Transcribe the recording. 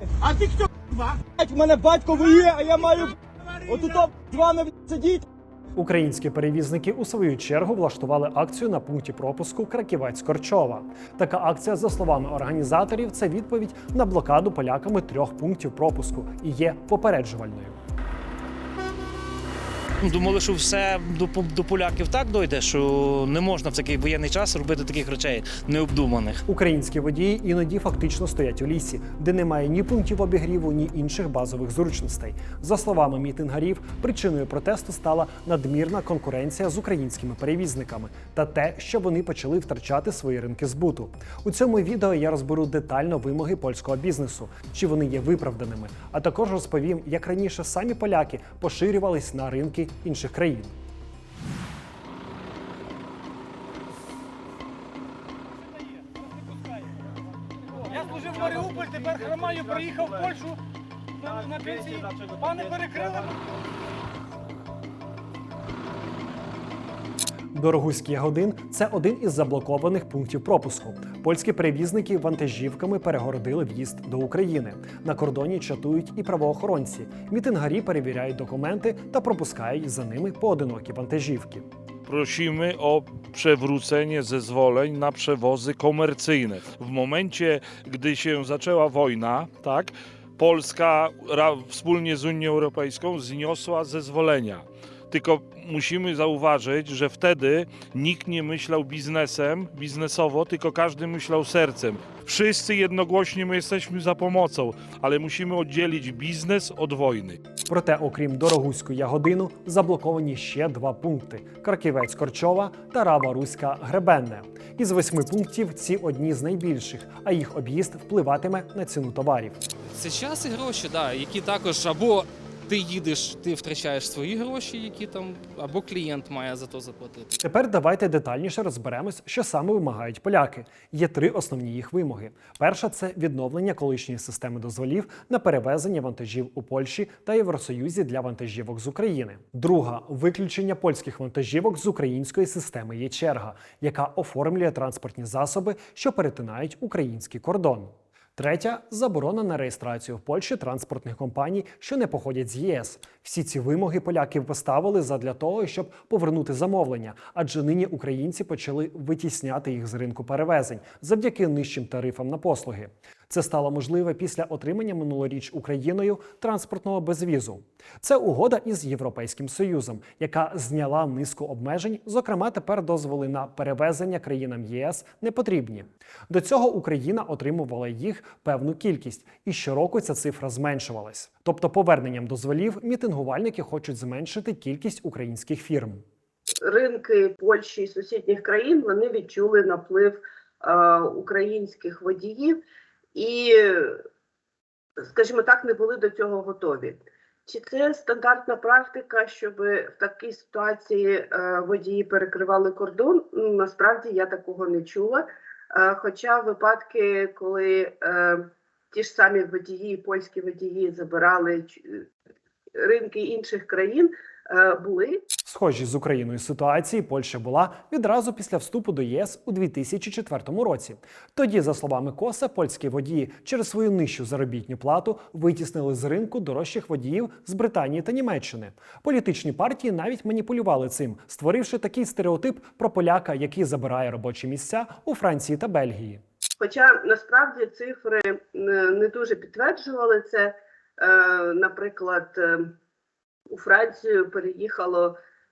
А ти хто два в мене батько воює, а я маю отут з вами сидіти. Українські перевізники у свою чергу влаштували акцію на пункті пропуску Краківець Корчова. Така акція, за словами організаторів, це відповідь на блокаду поляками трьох пунктів пропуску і є попереджувальною. Думали, що все до, до поляків так дойде, що не можна в такий воєнний час робити таких речей необдуманих. Українські водії іноді фактично стоять у лісі, де немає ні пунктів обігріву, ні інших базових зручностей. За словами мітингарів, причиною протесту стала надмірна конкуренція з українськими перевізниками та те, що вони почали втрачати свої ринки збуту. У цьому відео я розберу детально вимоги польського бізнесу, чи вони є виправданими, а також розповім, як раніше самі поляки поширювались на ринки інших країн. Я служив в Маріуполь, тепер хромаю, приїхав в Польщу на, пенсії. Пане перекрили. Дорогуський годин це один із заблокованих пунктів пропуску. Польські перевізники вантажівками перегородили в'їзд до України. На кордоні чатують і правоохоронці. Мітингарі перевіряють документи та пропускають за ними поодинокі вантажівки. prosimy o przewrócenie zezwoleń na przewozy komercyjne. W momencie, gdy się zaczęła wojna, tak, Polska ra, wspólnie z Unią Europejską zniosła zezwolenia. Tylko musimy zauważyć, że wtedy nikt nie myślał biznesem, biznesowo, tylko każdy myślał sercem. Wszyscy jednogłośnie my jesteśmy za pomocą, ale musimy oddzielić biznes od wojny. Проте, окрім Дорогуської годину, заблоковані ще два пункти: Краківець Корчова та Рава Руська Гребенне. Із восьми пунктів ці одні з найбільших, а їх об'їзд впливатиме на ціну товарів. Це час і гроші, да, які також або ти їдеш, ти втрачаєш свої гроші, які там, або клієнт має за то заплатити. Тепер давайте детальніше розберемось, що саме вимагають поляки. Є три основні їх вимоги. Перша це відновлення колишньої системи дозволів на перевезення вантажів у Польщі та Євросоюзі для вантажівок з України. Друга виключення польських вантажівок з української системи є черга, яка оформлює транспортні засоби, що перетинають український кордон. Третя заборона на реєстрацію в Польщі транспортних компаній, що не походять з ЄС. Всі ці вимоги поляки поставили задля того, щоб повернути замовлення, адже нині українці почали витісняти їх з ринку перевезень завдяки нижчим тарифам на послуги. Це стало можливе після отримання минулоріч Україною транспортного безвізу. Це угода із Європейським Союзом, яка зняла низку обмежень. Зокрема, тепер дозволи на перевезення країнам ЄС не потрібні. До цього Україна отримувала їх певну кількість, і щороку ця цифра зменшувалась. Тобто, поверненням дозволів мітингувальники хочуть зменшити кількість українських фірм. ринки Польщі і сусідніх країн вони відчули наплив е, українських водіїв і, скажімо так, не були до цього готові. Чи це стандартна практика, щоб в такій ситуації е, водії перекривали кордон? Насправді я такого не чула. Е, хоча випадки, коли е, ті ж самі водії, польські водії забирали ринки інших країн, були. Схожі з Україною ситуації Польща була відразу після вступу до ЄС у 2004 році. Тоді, за словами Коса, польські водії через свою нижчу заробітну плату витіснили з ринку дорожчих водіїв з Британії та Німеччини. Політичні партії навіть маніпулювали цим, створивши такий стереотип про поляка, який забирає робочі місця у Франції та Бельгії. Хоча насправді цифри е, не дуже підтверджували це. Е, Наприклад, е, у Францію переїхало,